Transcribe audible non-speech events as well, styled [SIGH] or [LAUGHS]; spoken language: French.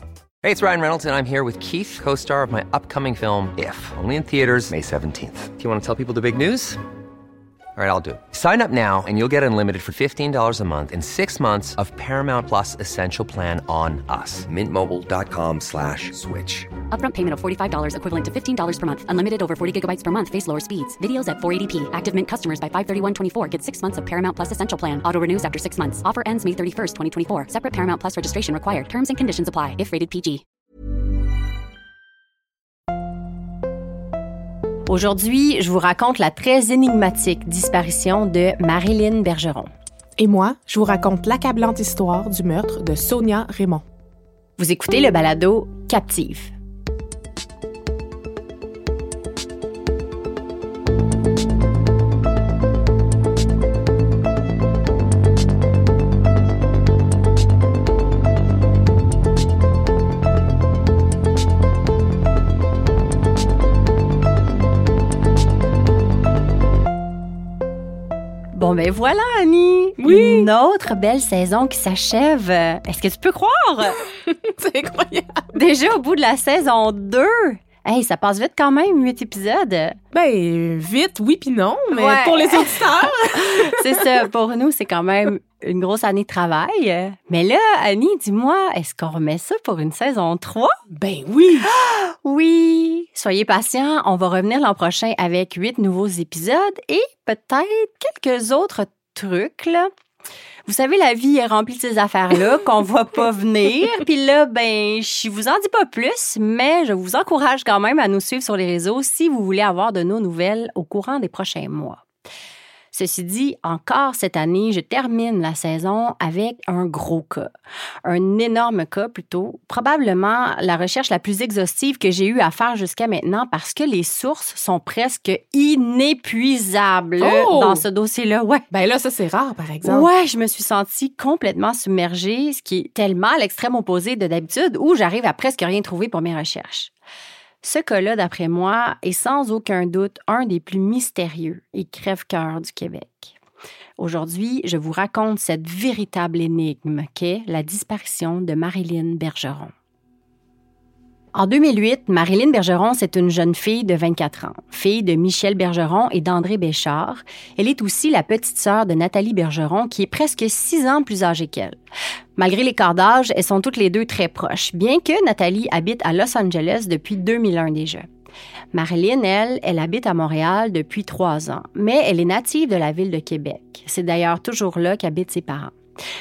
Hey, it's Ryan Reynolds, and I'm here with Keith, co star of my upcoming film, If, only in theaters, May 17th. Do you want to tell people the big news? All right, I'll do. Sign up now and you'll get unlimited for $15 a month in six months of Paramount Plus Essential Plan on us. Mintmobile.com slash switch. Upfront payment of $45 equivalent to $15 per month. Unlimited over 40 gigabytes per month. Face lower speeds. Videos at 480p. Active Mint customers by 531.24 get six months of Paramount Plus Essential Plan. Auto renews after six months. Offer ends May 31st, 2024. Separate Paramount Plus registration required. Terms and conditions apply if rated PG. Aujourd'hui, je vous raconte la très énigmatique disparition de Marilyn Bergeron. Et moi, je vous raconte l'accablante histoire du meurtre de Sonia Raymond. Vous écoutez le balado Captive. Bon, ben voilà, Annie. Oui. Une autre belle saison qui s'achève. Est-ce que tu peux croire? [LAUGHS] C'est incroyable. Déjà au bout de la saison 2. Hey, ça passe vite quand même, huit épisodes. Ben, vite, oui puis non, mais Ouais. pour les [LAUGHS] auditeurs. C'est ça, pour nous, c'est quand même une grosse année de travail. Mais là, Annie, dis-moi, est-ce qu'on remet ça pour une saison 3? ben oui. [GASPS] Oui. Soyez patients, on va revenir l'an prochain avec huit nouveaux épisodes et peut-être quelques autres trucs, là. Vous savez, la vie est remplie de ces affaires-là [LAUGHS] qu'on voit pas venir. Puis là, ben, je vous en dis pas plus, mais je vous encourage quand même à nous suivre sur les réseaux si vous voulez avoir de nos nouvelles au courant des prochains mois. Ceci dit, encore cette année, je termine la saison avec un gros cas. Un énorme cas plutôt. Probablement la recherche la plus exhaustive que j'ai eu à faire jusqu'à maintenant parce que les sources sont presque inépuisables Oh! dans ce dossier-là. Ouais. Ben là, ça, c'est rare, par exemple. Ouais, je me suis sentie complètement submergée, ce qui est tellement à l'extrême opposé de d'habitude où j'arrive à presque rien trouver pour mes recherches. Ce cas-là, d'après moi, est sans aucun doute un des plus mystérieux et crève-cœur du Québec. Aujourd'hui, je vous raconte cette véritable énigme qu'est la disparition de Marilyn Bergeron. En 2008, Marilyn Bergeron, c'est une jeune fille de 24 ans, fille de Michel Bergeron et d'André Béchard. Elle est aussi la petite sœur de Nathalie Bergeron, qui est presque six ans plus âgée qu'elle. Malgré l'écart d'âge, elles sont toutes les deux très proches, bien que Nathalie habite à Los Angeles depuis 2001 déjà. Marilyn, elle, elle habite à Montréal depuis trois ans, mais elle est native de la ville de Québec. C'est d'ailleurs toujours là qu'habitent ses parents.